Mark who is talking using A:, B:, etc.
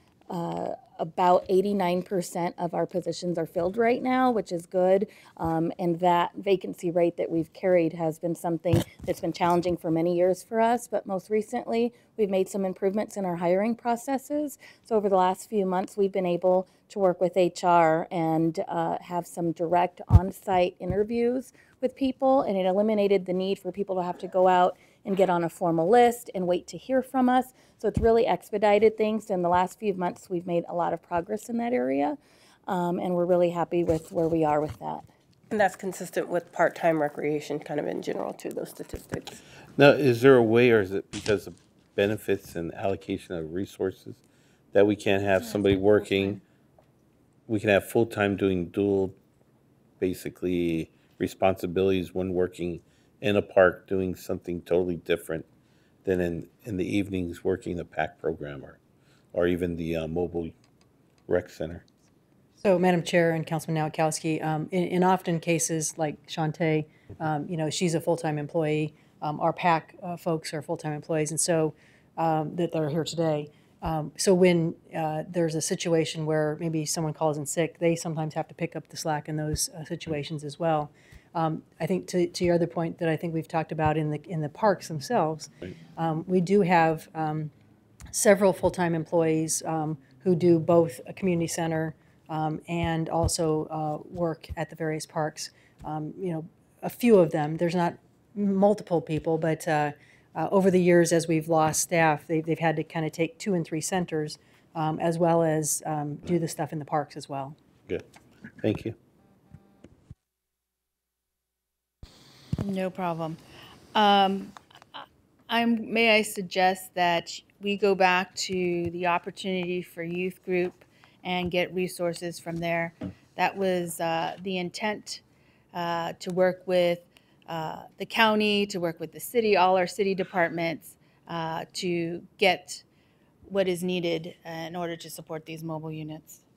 A: uh, about 89% of our positions are filled right now, which is good. Um, And that vacancy rate that we've carried has been something that's been challenging for many years for us. But most recently, we've made some improvements in our hiring processes. So over the last few months, we've been able to work with HR and uh, have some direct on-site interviews with people. And it eliminated the need for people to have to go out and get on a formal list and wait to hear from us. So it's really expedited things. In the last few months, we've made a lot of progress in that area. Um, and we're really happy with where we are with that.
B: And that's consistent with part-time recreation kind of in general too, those statistics.
C: Now, is there a way, or is it because of benefits and allocation of resources, that we can't have somebody working, we can have full-time doing dual, basically, responsibilities when working in a park, doing something totally different than in, in the evenings, working the PAC program or, or even the uh, mobile rec center?
D: So, Madam Chair and Councilman Nowakowski, um, in, in often cases like Shantae, um, you know, she's a full-time employee. Um, our PAC uh, folks are full-time employees, and so um, that are here today. Um, so when uh, there's a situation where maybe someone calls in sick, they sometimes have to pick up the slack in those uh, situations as well. Um, I think to, to your other point that I think we've talked about in the in the parks themselves, um, we do have um, several full-time employees um, who do both a community center um, and also uh, work at the various parks. Um, you know, a few of them. There's not multiple people, but uh, uh, over the years, as we've lost staff, they've, they've had to kind of take two and three centers, um, as well as um, do the stuff in the parks as well.
C: Good, thank you.
E: No problem. Um, I'm, may I suggest that we go back to the opportunity for youth group and get resources from there. That was uh, the intent uh, to work with uh, the county, to work with the city, all our city departments, uh, to get what is needed uh, in order to support these mobile units.